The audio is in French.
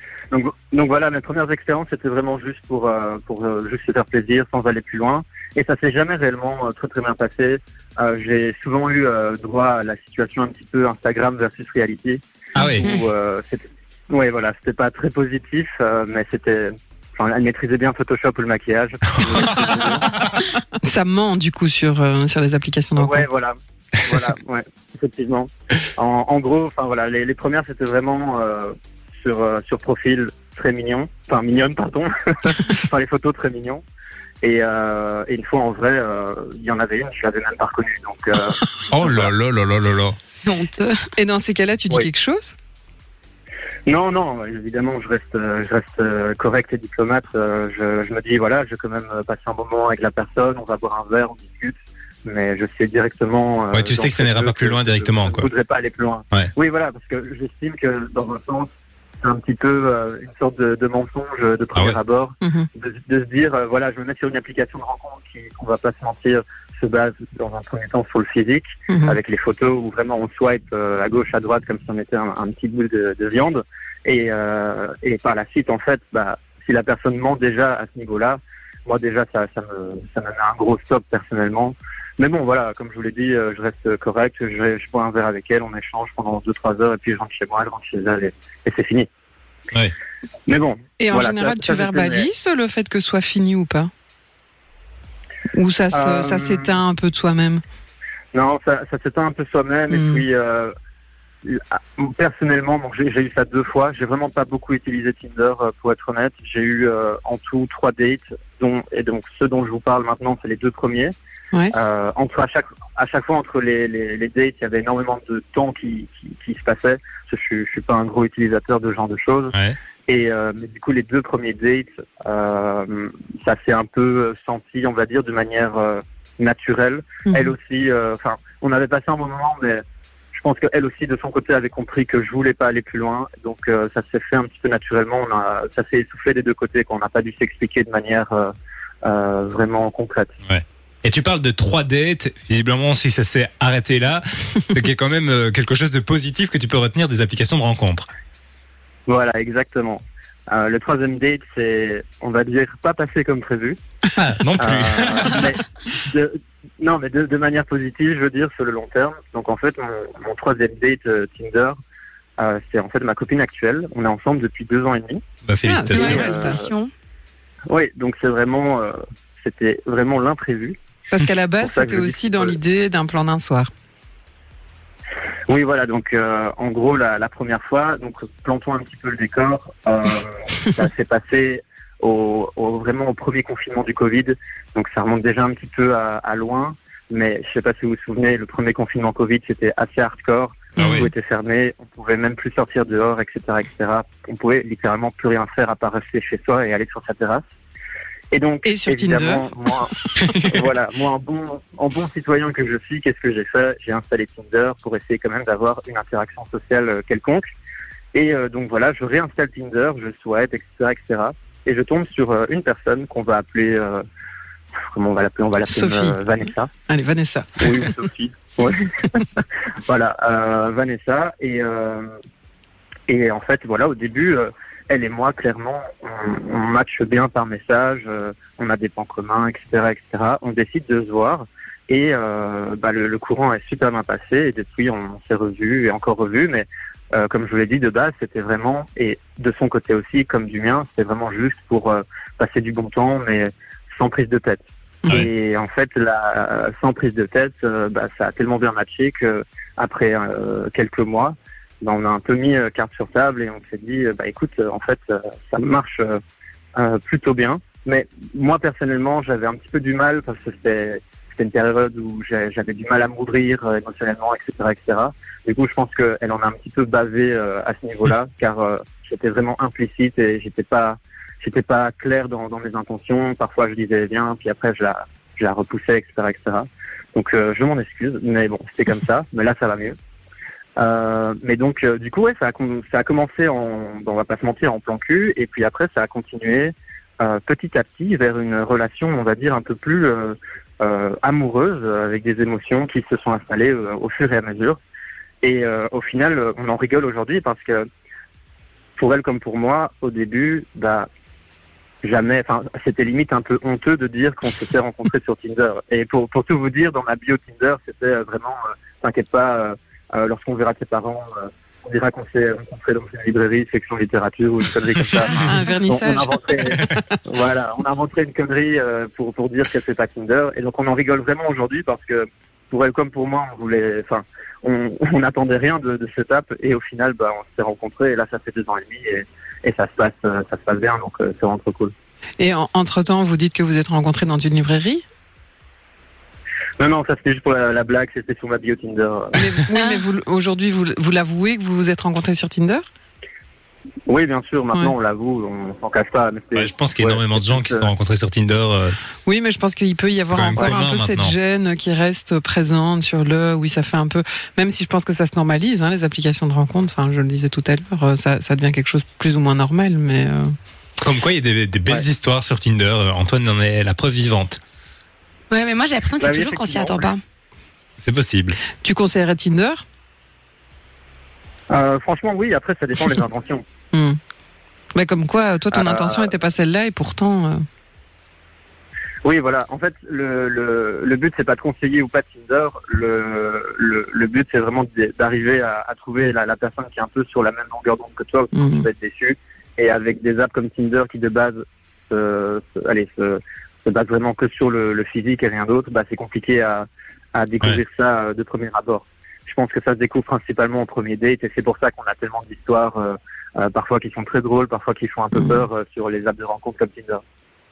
Donc, donc voilà, mes premières expériences, c'était vraiment juste pour, euh, pour euh, juste se faire plaisir, sans aller plus loin. Et ça s'est jamais réellement euh, très très bien passé. Euh, J'ai souvent eu euh, droit à la situation un petit peu Instagram versus reality, Ah ouais. où euh, c'était- ouais voilà, c'était pas très positif, euh, mais c'était, enfin, elle maîtrisait bien Photoshop ou le maquillage. ça ment du coup sur, euh, sur les applications de Ouais, rencontre. voilà. voilà, ouais, effectivement. En, en gros, enfin voilà, les, les premières c'était vraiment euh, sur euh, sur profil très mignon, enfin mignonne pardon, enfin les photos très mignon. Et, euh, et une fois en vrai, euh, il y en avait une, je l'avais même pas reconnue. Donc euh, Oh là là là là là là. C'est honteux. Et dans ces cas-là, tu dis Ouais. quelque chose non, non, évidemment, je reste euh, je reste euh, correct et diplomate. Euh, je, je me dis voilà, je vais quand même euh, passer un moment avec la personne, on va boire un verre, on discute. Mais je sais directement. euh, Ouais, tu sais dans que ça ce n'ira jeu pas plus que loin directement, Je quoi. ne voudrais pas aller plus loin. Ouais. Oui, voilà, parce que j'estime que dans un sens, c'est un petit peu euh, une sorte de, de mensonge de premier Ah ouais. abord, Mhm. de, de se dire euh, voilà, je me mets sur une application de rencontre qui, on va pas se mentir, se base dans un premier temps sur le physique, Mhm. avec les photos où vraiment on swipe euh, à gauche, à droite, comme si on était un, un petit bout de, de viande. Et, euh, et par la suite, en fait, bah, si la personne ment déjà à ce niveau-là, moi déjà, ça, ça, me, ça me met un gros stop personnellement. Mais bon, voilà, comme je vous l'ai dit, euh, je reste correct, je, je bois un verre avec elle, on échange pendant 2-3 heures, et puis je rentre chez moi, elle rentre chez elle, et, et c'est fini. Ouais. Mais bon, Et en Voilà, général, ça- tu ça, c'était- verbalises le fait que ce soit fini ou pas Ou ça se- Euh, ça s'éteint un peu de soi-même Non, ça, ça s'éteint un peu soi-même. Mm. Et puis, euh, personnellement, bon, j'ai j'ai eu ça deux fois. J'ai vraiment pas beaucoup utilisé Tinder, euh, pour être honnête. J'ai eu euh, en tout trois dates, dont, et donc ceux dont je vous parle maintenant, c'est les deux premiers. Ouais. Euh, entre à chaque à chaque fois entre les, les, les dates, il y avait énormément de temps qui, qui, qui se passait. Parce que Je, suis- je suis pas un gros utilisateur de ce genre de choses. Ouais. Et euh, mais du coup, les deux premiers dates, euh, ça s'est un peu euh, senti, on va dire, de manière euh, naturelle Mhm. elle aussi, euh, enfin, on avait passé un bon moment, mais je pense qu'elle aussi, de son côté, avait compris que je voulais pas aller plus loin. Donc, euh, ça s'est fait un petit peu naturellement. On a, ça s'est essoufflé des deux côtés, qu'on n'a pas dû s'expliquer de manière euh, euh, vraiment concrète. Et tu parles de trois dates. Visiblement, si ça s'est arrêté là, c'est qu'il y a quand même euh, quelque chose de positif que tu peux retenir des applications de rencontres. Voilà, exactement. Euh, le troisième date, c'est, on va dire, pas passé comme prévu. Ah, non plus. Euh, mais de- non, mais de, de manière positive, je veux dire, sur le long terme. Donc, en fait, mon, mon troisième date euh, Tinder, euh, c'est en fait ma copine actuelle. On est ensemble depuis deux ans et demi. Bah, Ah, félicitations. c'est Ouais, vrai. Félicitations. Oui, donc c'est vraiment, euh, c'était vraiment l'imprévu. Parce qu'à la base, pour ça que c'était je dis aussi dans que- l'idée d'un plan d'un soir. Oui, voilà, donc euh, en gros, la, la première fois, donc plantons un petit peu le décor, euh, ça s'est passé au, au- vraiment au premier confinement du Covid, donc ça remonte déjà un petit peu à, à loin, mais je sais pas si vous vous souvenez, le premier confinement Covid, c'était assez hardcore, Ah tout Mhm. oui. était fermé, on pouvait même plus sortir dehors, etc., etc. On pouvait littéralement plus rien faire à part rester chez soi et aller sur sa terrasse. Et donc, Et sur évidemment, moi, voilà, moi, en bon, en bon citoyen que je suis, qu'est-ce que j'ai fait J'ai installé Tinder pour essayer quand même d'avoir une interaction sociale euh, quelconque. Et euh, donc voilà, je réinstalle Tinder, je souhaite, etc., etc. Et je tombe sur euh, une personne qu'on va appeler, euh, comment on va l'appeler On va l'appeler Sophie. euh, Vanessa. Allez, Vanessa. Oui, Sophie. Ouais. voilà, euh, Vanessa. Et, euh, et en fait, voilà, au début, euh, elle et moi, clairement, on, on matche bien par message, euh, on a des points communs, etc., etc. On décide de se voir. Et euh, bah, le, le courant est super bien passé. Et depuis, on s'est revus et encore revus. Mais euh, comme je vous l'ai dit, de base, c'était vraiment, et de son côté aussi, comme du mien, c'était vraiment juste pour euh, passer du bon temps, mais sans prise de tête. Ouais. Et en fait, la, sans prise de tête, euh, bah, ça a tellement bien matché que après euh, quelques mois, bah, on a un peu mis euh, carte sur table et on s'est dit, euh, bah, écoute, euh, en fait, euh, ça marche euh, euh, plutôt bien. Mais moi, personnellement, j'avais un petit peu du mal parce que c'était c'était une période où j'ai- j'avais du mal à m'ouvrir euh, émotionnellement, etc., etc. Du coup, je pense qu'elle en a un petit peu bavé euh, à ce niveau-là, car euh, j'étais vraiment implicite et j'étais pas, j'étais pas clair dans, dans mes intentions. Parfois, je disais bien, puis après, je la, je la repoussais, etc., etc. Donc, euh, je m'en excuse, mais bon, c'était comme ça. Mais là, ça va mieux. Euh, mais donc, euh, du coup, ouais, ça a, com- ça a commencé en, bon, on va pas se mentir, en plan cul, et puis après, ça a continué euh, petit à petit vers une relation, on va dire, un peu plus euh, euh, amoureuse, euh, avec des émotions qui se sont installées euh, au fur et à mesure. Et euh, au final, euh, on en rigole aujourd'hui parce que pour elle comme pour moi, au début, bah, jamais, enfin, c'était limite un peu honteux de dire qu'on s'était rencontrés sur Tinder. Et pour, pour tout vous dire, dans ma bio Tinder, c'était euh, vraiment, euh, t'inquiète pas, euh, euh, lorsqu'on verra tes parents, euh, on dira qu'on s'est rencontrés dans une librairie, section littérature ou une connerie comme Un ça. Ah. On, on vernissage. inventerait, voilà, on inventerait une connerie euh, pour, pour dire que c'est pas Tinder. Et donc on en rigole vraiment aujourd'hui parce que pour elle comme pour moi, on voulait, enfin, on on n'attendait rien de, de cette app et au final, bah, on s'est rencontrés et là, ça fait deux ans et demi et, et ça se passe, euh, ça se passe bien, donc euh, c'est vraiment trop cool. Et en- entre-temps, vous dites que vous êtes rencontrés dans une librairie Non, non, ça c'était juste pour la, la blague, c'était sur ma bio Tinder. mais, vous- Ah. Oui, mais vous- aujourd'hui, vous, vous l'avouez que vous vous êtes rencontrés sur Tinder Oui, bien sûr, maintenant on l'avoue, on s'en cache pas. Mais c'était- Ouais, je pense qu'il y a ouais, énormément de gens qui se euh, sont rencontrés sur Tinder. euh, Oui, mais je pense qu'il peut y avoir Quand même encore commun un peu cette maintenant. gêne qui reste présente sur le. Oui, ça fait un peu. Même si je pense que ça se normalise, hein, les applications de rencontre. Enfin, je le disais tout à l'heure, euh, ça, ça devient quelque chose de plus ou moins normal, mais. euh, Comme quoi, il y a des, des belles Ouais. histoires sur Tinder. Euh, Antoine en est la preuve vivante. Ouais, mais moi j'ai l'impression que c'est Bah oui, toujours qu'on s'y attend effectivement, pas. C'est possible. Tu conseillerais Tinder euh, franchement, oui, après ça dépend des intentions. Hmm. Bah, comme quoi, toi, ton Euh, intention n'était pas celle-là, et pourtant. euh, Oui, voilà. En fait, le, le, le but, c'est pas de conseiller ou pas Tinder. Le, le, le but, c'est vraiment d- d'arriver à, à trouver la, la personne qui est un peu sur la même longueur d'onde que toi, ou sinon Mhm. tu vas être déçu. Et avec des apps comme Tinder qui, de base, se, se- allez, se, se basent vraiment que sur le, le physique et rien d'autre, bah, c'est compliqué à, à découvrir ça euh, de premier abord. Je pense que ça se découvre principalement en premier date, et c'est pour ça qu'on a tellement d'histoires, euh, euh, parfois qui sont très drôles, parfois qui font un peu Mhm. peur euh, sur les apps de rencontre comme Tinder.